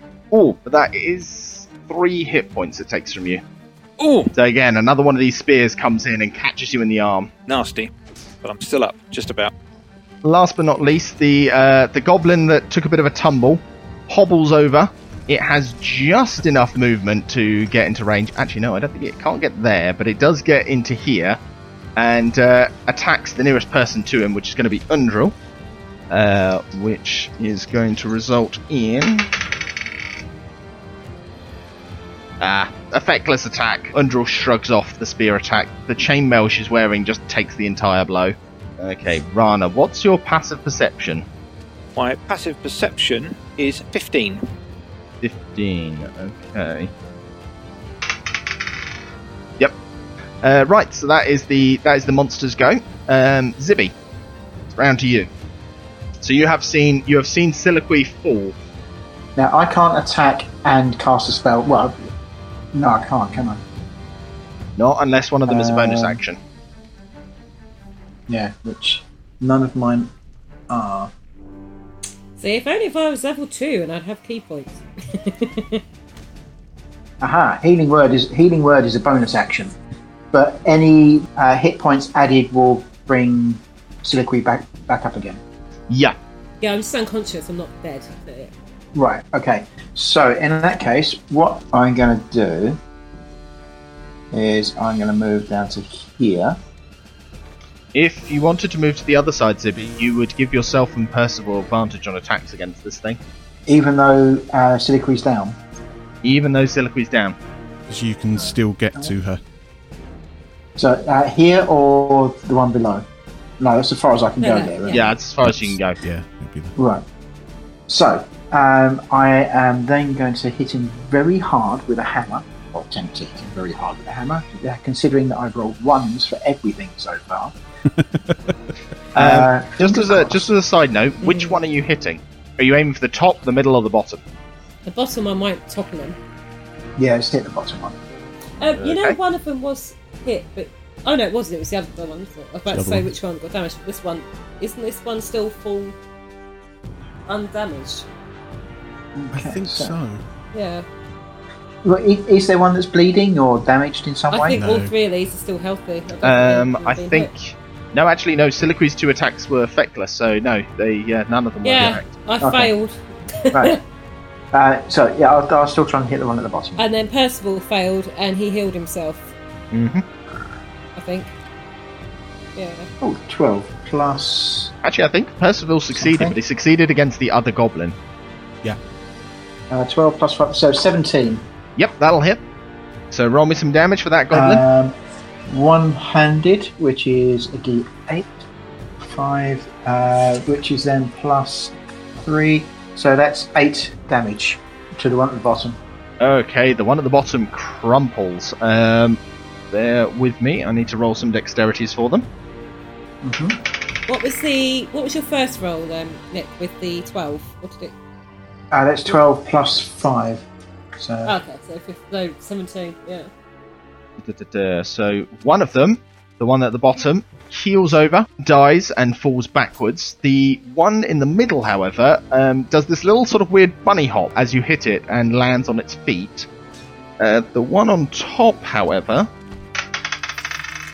Oh, but that is three hit points it takes from you. Oh, So again, another one of these spears comes in and catches you in the arm. nasty. But I'm still up, just about. Last but not least, the uh, the goblin that took a bit of a tumble hobbles over. It has just enough movement to get into range. Actually, no, I don't think it can't get there, but it does get into here and uh, attacks the nearest person to him, which is going to be Undril, uh, which is going to result in ah, a feckless attack. Undril shrugs off the spear attack. The chainmail she's wearing just takes the entire blow. Okay, Rana, what's your passive perception? My passive perception is 15. 15. Okay. Yep. Uh, right, so that is the that is the monster's go. Um, Zibby, it's round to you. So you have seen you have seen Siliqui fall. Now, I can't attack and cast a spell. Well, no, I can't, can I? Not unless one of them is a bonus Um, action. Yeah, which none of mine are. See, if only if I was level two and I'd have key points. Aha! Healing word is healing word is a bonus action, but any uh, hit points added will bring Siliqui back back up again. Yeah. yeah, I'm just unconscious. I'm not dead. So, yeah. Right. Okay. So in that case, what I'm going to do is I'm going to move down to here. If you wanted to move to the other side, Zibby, you would give yourself and Percival advantage on attacks against this thing, Even though uh, Siliqui's down, even though Siliqui's down. Because you can still get to her. so uh, here or the one below. No, that's as far as I can No, go no, there. yeah. Really. Yeah, that's as far as you can go. Yeah, it'll be there. Right. So, um, I am then going to hit him very hard with a hammer, or attempt to hit him very hard with a hammer, considering that I've rolled ones for everything so far. uh, Just as a just as a side note, which one are you hitting? Are you aiming for the top, the middle, or the bottom? The bottom, I might topple them. yeah, just hit the bottom one. Um, you know, Okay. one of them was hit, but oh no, it wasn't. It was the other one. wasn't it? I was about to say which one got damaged. But this one isn't. This one still full undamaged. I think so. Yeah, Well, i- is there one that's bleeding or damaged in some I way? think No. all three of these are still healthy. I don't Um, think they've I been think. hit. No, actually, no. Siliqui's two attacks were feckless, so no, they uh, none of them were Yeah, direct. I Okay. failed, Right. Uh, so yeah, I'll, I'll still try and hit the one at the bottom. and then Percival failed, and he healed himself. Mm-hmm. I think. Yeah. Oh, 12 plus. Actually, I think Percival succeeded, Okay. but he succeeded against the other goblin. Uh, 12 plus 5, so 17. Yep, that'll hit. So roll me some damage for that goblin. Um, one handed, which is a d8, 5, uh, which is then plus 3, so that's 8 damage to the one at the bottom. okay, the one at the bottom crumples. Um, bear with me. I need to roll some dexterities for them. What was the What was your first roll, um, Nick, with the twelve? What did it? Uh, that's 12 plus 5. So, Oh, okay, so fif- no, seventeen. Yeah. Da-da-da. So one of them The one at the bottom heals over, dies, and falls backwards. The one in the middle, however, um, does this little sort of weird bunny hop as you hit it and lands on its feet. Uh, the one on top, however,